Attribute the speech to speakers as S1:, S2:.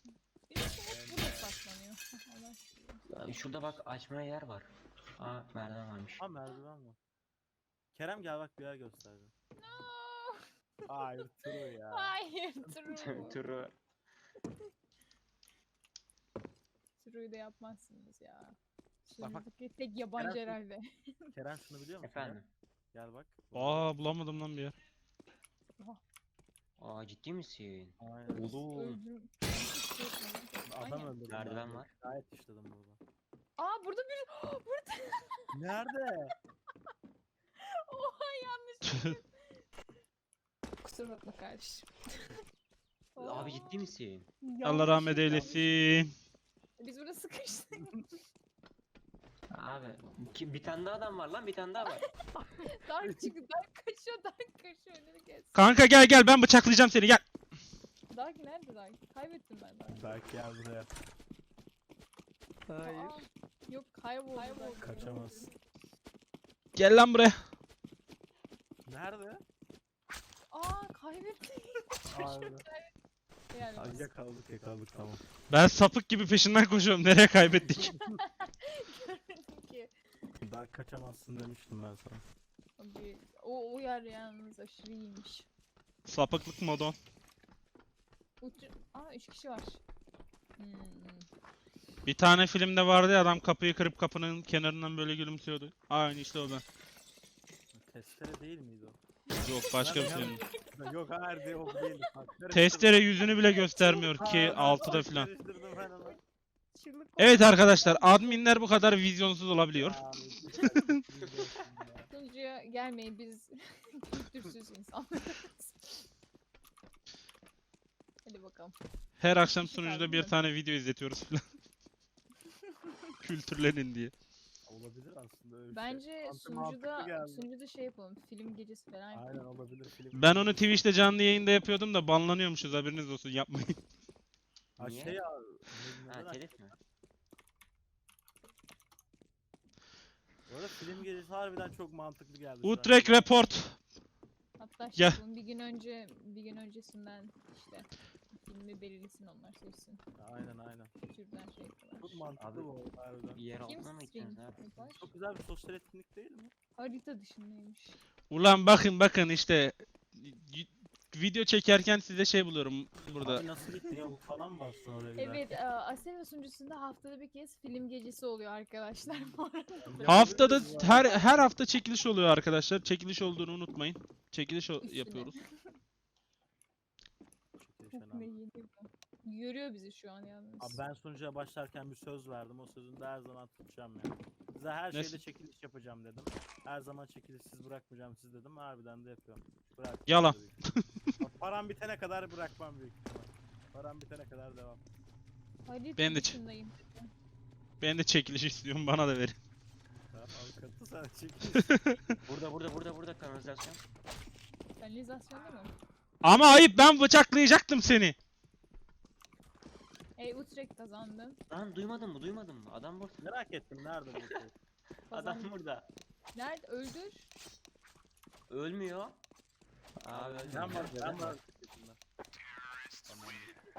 S1: Bir de Umut burada saklanıyor. Allah aşkına.
S2: Ya Şurada bak açmaya yer var. Aa merdiven varmış.
S3: Ha merdiven mi? Kerem gel bak bir yer göstereceğim.
S1: No.
S3: Hayır true ya.
S1: Hayır true.
S2: Turu.
S1: True'yu da yapmazsınız ya.
S3: Bak, bak.
S1: Sunucudaki tek yabancı
S3: Kerem-
S1: herhalde.
S3: Kerem şunu biliyor musun? ya?
S2: Efendim.
S3: Gel bak.
S4: Aa bulamadım lan bir yer.
S2: Aa ciddi misin?
S3: Aynen.
S2: Oğlum.
S1: Öldürüm.
S3: Adam
S1: Aynen.
S3: öldürdüm.
S2: Merdiven var.
S3: Gayet işledim burada.
S1: Aa burada bir... burada...
S3: Nerede?
S1: Kusura bakma kardeşim.
S2: Abi ciddi misin?
S4: Allah rahmet eylesin.
S1: Biz burada sıkıştık.
S2: Abi ki, bir tane daha adam var lan bir tane daha var.
S1: Dark çıktı. Dark kaçıyor. Dark kaçıyor. Önünü kes.
S4: Kanka gel gel ben bıçaklayacağım seni gel.
S1: Dark nerede Dark? Kaybettim ben Dark.
S3: Belki gel buraya.
S1: Aa, yok kayboldu. Dark.
S3: Kaçamaz.
S4: Gel lan buraya.
S3: Nerede?
S1: Aa kaybettim.
S3: Abi.
S1: Yani
S3: yakaladık yakaladık tamam.
S4: Ben sapık gibi peşinden koşuyorum. Nereye kaybettik?
S1: görmedim ki.
S3: Daha kaçamazsın demiştim ben sana.
S1: Abi, o, o yer yalnız aşırı iyiymiş.
S4: Sapıklık modu.
S1: Ucu... Aa üç kişi var. Hmm.
S4: Bir tane filmde vardı ya adam kapıyı kırıp kapının kenarından böyle gülümsüyordu. Aynı işte o ben.
S3: Testere değil miydi o?
S4: Yok başka bir film.
S3: Yok hayır değil o değil.
S4: Testere yüzünü bile göstermiyor ki altıda filan.
S3: Karıştırdım ben onu.
S1: Çığlık
S4: Evet arkadaşlar adminler bu kadar vizyonsuz olabiliyor.
S3: Ya, lütfen, lütfen ya.
S1: Sunucuya gelmeyin biz kültürsüz insanlarız. Hadi bakalım.
S4: Her akşam sunucuda bir tane video izletiyoruz filan. Kültürlenin diye.
S3: Olabilir aslında öyle
S1: Bence
S3: şey. Mantıklı
S1: sunucuda sunucuda şey yapalım. Film gecesi falan yapalım.
S3: Aynen olabilir film.
S4: Ben onu Twitch'te canlı yayında yapıyordum da banlanıyormuşuz haberiniz olsun yapmayın.
S3: Ha
S2: Niye?
S3: şey ya. ne-
S2: Ha telif mi?
S3: Bu arada film gecesi harbiden çok mantıklı geldi. şu an.
S4: Utrecht Report.
S1: Hatta şey
S4: Gel.
S1: yapalım. Bir gün önce bir gün öncesinden işte filmi belirlesin onlar seçsin.
S3: Aynen aynen.
S1: Türden şey kadar.
S3: Çok mantıklı
S2: Abi-
S3: bu arada harbiden.
S2: Bir yer
S1: Kim
S2: altına mı
S1: stream
S2: gideceğiz abi?
S1: yapar?
S3: Çok güzel bir sosyal etkinlik değil mi?
S1: Harita dışındaymış.
S4: Ulan bakın bakın işte y- video çekerken size şey buluyorum burada.
S3: Abi nasıl gitti ya bu falan mı bastın oraya giderken?
S1: Evet, e, Asena sunucusunda haftada bir kez film gecesi oluyor arkadaşlar bu arada.
S4: Haftada her her hafta çekiliş oluyor arkadaşlar. Çekiliş olduğunu unutmayın. Çekiliş o-
S1: Üstüne.
S4: yapıyoruz.
S1: Bu. Görüyor bizi şu an yalnız.
S3: Abi ben sunucuya başlarken bir söz verdim. O sözünü de her zaman tutacağım yani. Size her
S4: Ne
S3: şeyde çekiliş yapacağım dedim. Her zaman çekilişsiz bırakmayacağım siz dedim. Harbiden de yapıyorum. Bırak.
S4: Yalan.
S3: Param bitene kadar bırakmam büyük ihtimal. Param bitene kadar devam.
S1: Harita
S4: Ben de ç-
S1: dışındayım.
S4: Ben de çekiliş istiyorum bana da verin.
S3: Tamam, avukatı sana çekiliş.
S2: Burada burada burada burada kanalizasyon.
S1: Kanalizasyonda mı?
S4: Ama ayıp ben bıçaklayacaktım seni.
S1: Hey Utrecht kazandım.
S2: Lan duymadın mı duymadın mı? Adam burada.
S3: Merak ettim nerede bu? şey?
S2: Adam
S1: Kazandım.
S2: burada.
S1: Nerede? Öldür.
S2: Ölmüyor. Abi
S3: Ben var, ben var.